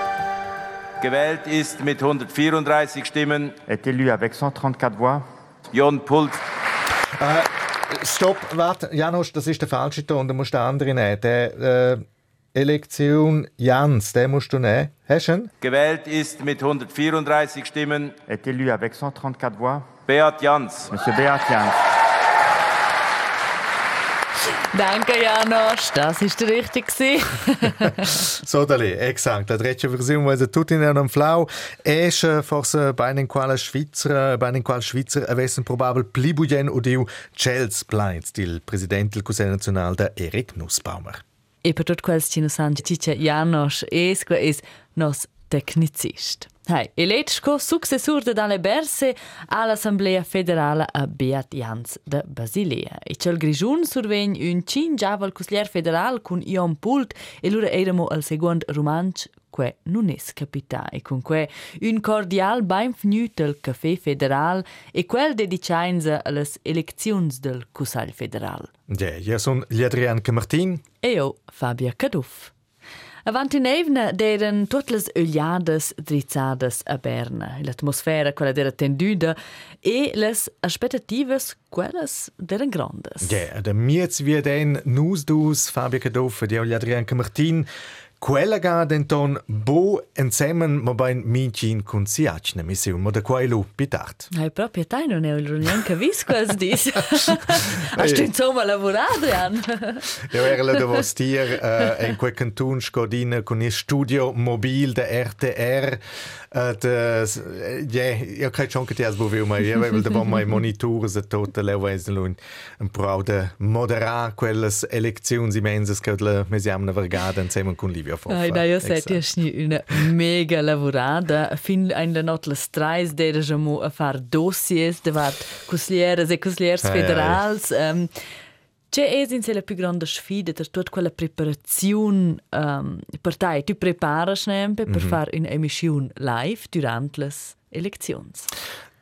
Gewählt ist mit 134 Stimmen est élu avec 134 voix. Jon Pult. Stopp, warte, Janusz, das ist der falsche Ton, du musst den anderen nehmen. Der, äh, Elektion Jans, den musst du nehmen. Hast du ihn? Gewählt ist mit 134 Stimmen Est élu avec 134 voix. Beat Jans. Monsieur Beat Jans. Danke, Janosch. Das ist richtig. So, dali, exakt. La versione è tutta in un flau. Esce forse bene in quale Svizzera, bene in quale Svizzera avessero probabile pli bugen udiu Chels Planets, il presidente del Consiglio Nazionale, der Erik Nussbaumer. E per tutto quel ci sanno dice Janosch es que es nos tecnicist. Hai, e letsko successur de dalle berse all'Assemblea federale a Beat Jans de Basilea. E c'è il grigiun survegn un cin giaval cuslier federal con Ion Pult e lura eramo al second romanch que non es capità e con que un cordial benvenut del Café Federal e quel dedicains alle eleczions del Consiglio Federal. Ja, sono gli Adrian Martin. E io, Fabia Caduff. Avanti in Evna d'eran tutte le ögliades drizzades a Berna. L'atmosfera quella d'era tenduda e le aspettatives quelles d'eran grandes. Ja, der Mietz wie den Nus dus Fabio Cadoff, gli Adrian Martin. Quella ga denton bo insieme ma bein mincin con siacne missione, ma da quello pitart. Hai proprio te non è neanche visto quasi dis. Hast du insomma lavorato, Jan? Ja, era da was tier äh, in quel canton scodina con il studio mobil der RTR. Das, ja, ich kann schon gedacht, wo wir mal, ja, weil da waren mal Monitore se tote levesen und ein Braude moderar quelles Elektions immenses che la mesiamna vergada insieme con jag får. Nej, nej, jag säger att jag är mega lavorada. Fin ainda något las trás deras amo a eh, far dossiers de vart consiglieres e consigliers federals. Um, C'è es in se la più grande sfida per tutta quella preparazione um, per te. Tu preparas sempre per mm -hmm. fare un'emissione live durante le elezioni.